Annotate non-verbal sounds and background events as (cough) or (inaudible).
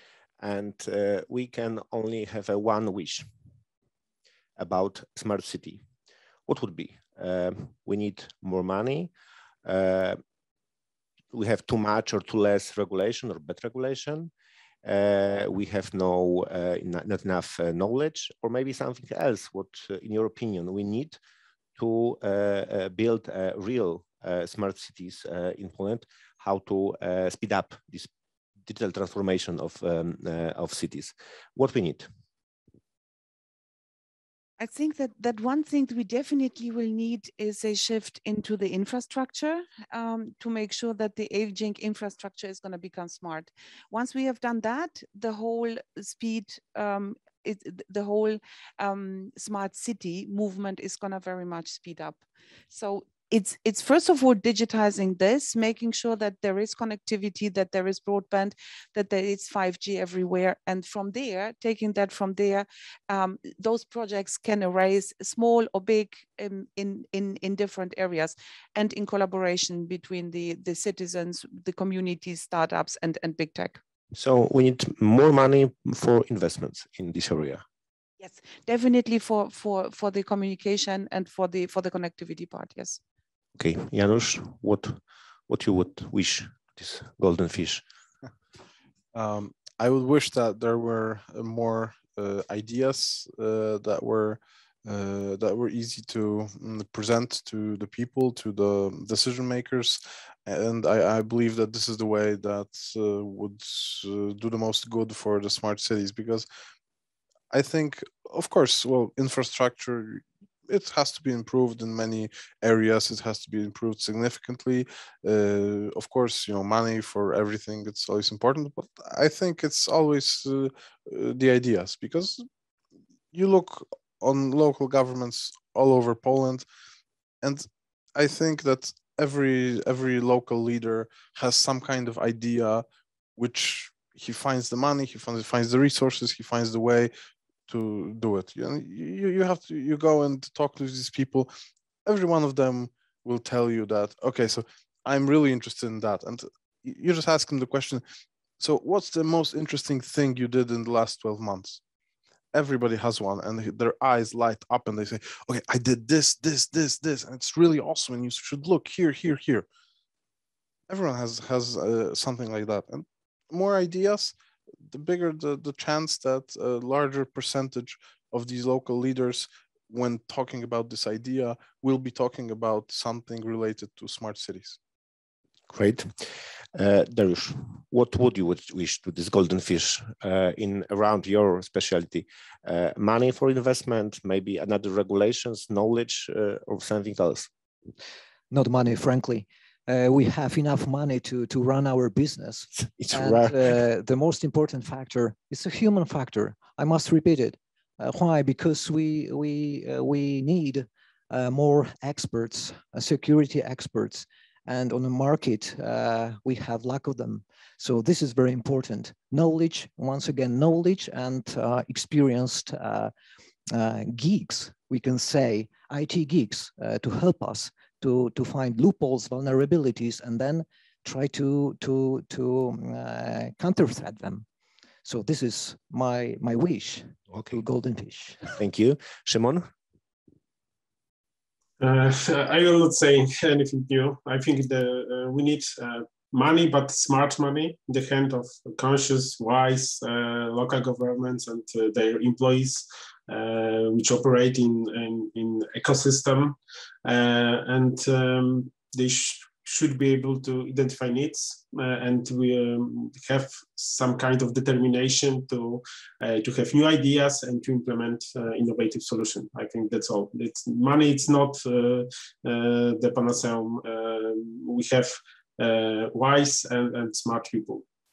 and uh, we can only have a one wish about smart city. What would be? Uh, we need more money. Uh, we have too much or too less regulation or bad regulation. Uh, we have no uh, not enough uh, knowledge, or maybe something else. What, in your opinion, we need to build real smart cities in Poland? How to speed up this digital transformation of, um, uh, of cities. What we need? I think that that one thing that we definitely will need is a shift into the infrastructure um, to make sure that the aging infrastructure is going to become smart. Once we have done that, the whole speed, um, it, the whole um, smart city movement is going to very much speed up. So it's it's first of all digitizing this making sure that there is connectivity that there is broadband that there is 5g everywhere. And from there taking that from there um, those projects can arise small or big in, in in in different areas and in collaboration between the the citizens the communities startups and and big tech. So we need more money for investments in this area. Yes definitely for for for the communication and for the for the connectivity part yes Okay, Janusz, what what you would wish this golden fish? (laughs) Um, I would wish that there were uh, more uh, ideas uh, that were uh, that were easy to mm, present to the people, to the decision makers, and I, I believe that this is the way that uh, would uh, do the most good for the smart cities because I think, of course, well, infrastructure it has to be improved in many areas. It has to be improved significantly. Uh, of course, you know, money for everything it's always important, but I think it's always uh, uh, the ideas because you look on local governments all over Poland, and I think that every every local leader has some kind of idea which he finds the money, he finds, finds the resources, he finds the way to do it. You, you have to you go and talk to these people. Every one of them will tell you that okay, so I'm really interested in that, and you just ask them the question. So, what's the most interesting thing you did in the last 12 months? everybody has one and their eyes light up and they say okay i did this this this this and it's really awesome and you should look here here here everyone has has uh, something like that and more ideas the bigger the, the chance that a larger percentage of these local leaders when talking about this idea will be talking about something related to smart cities Great. Uh, Dariusz, what would you wish to this golden fish uh, in around your specialty? Uh, money for investment, maybe another regulations, knowledge, uh, or something else? Not money, frankly. Uh, we have enough money to, to run our business. (laughs) It's and, uh, the most important factor is a human factor. I must repeat it. why? Because we, we, we need more experts, security experts, and on the market uh, we have lack of them so this is very important knowledge once again knowledge and uh, experienced uh, uh geeks we can say it geeks uh, to help us to to find loopholes vulnerabilities and then try to to to uh, counter threat them. So this is my my wish okay. Golden fish. Thank you. Szymon? Uh, I will not say anything new. I think the, uh, we need uh, money, but smart money in the hand of conscious, wise uh, local governments and uh, their employees, which operate in in, in ecosystem, and um, they should be able to identify needs uh, and we um, have some kind of determination to uh, to have new ideas and to implement uh, innovative solution. I think that's all. It's money. It's not uh, uh, the panaceum. Uh, we have wise and, and smart people.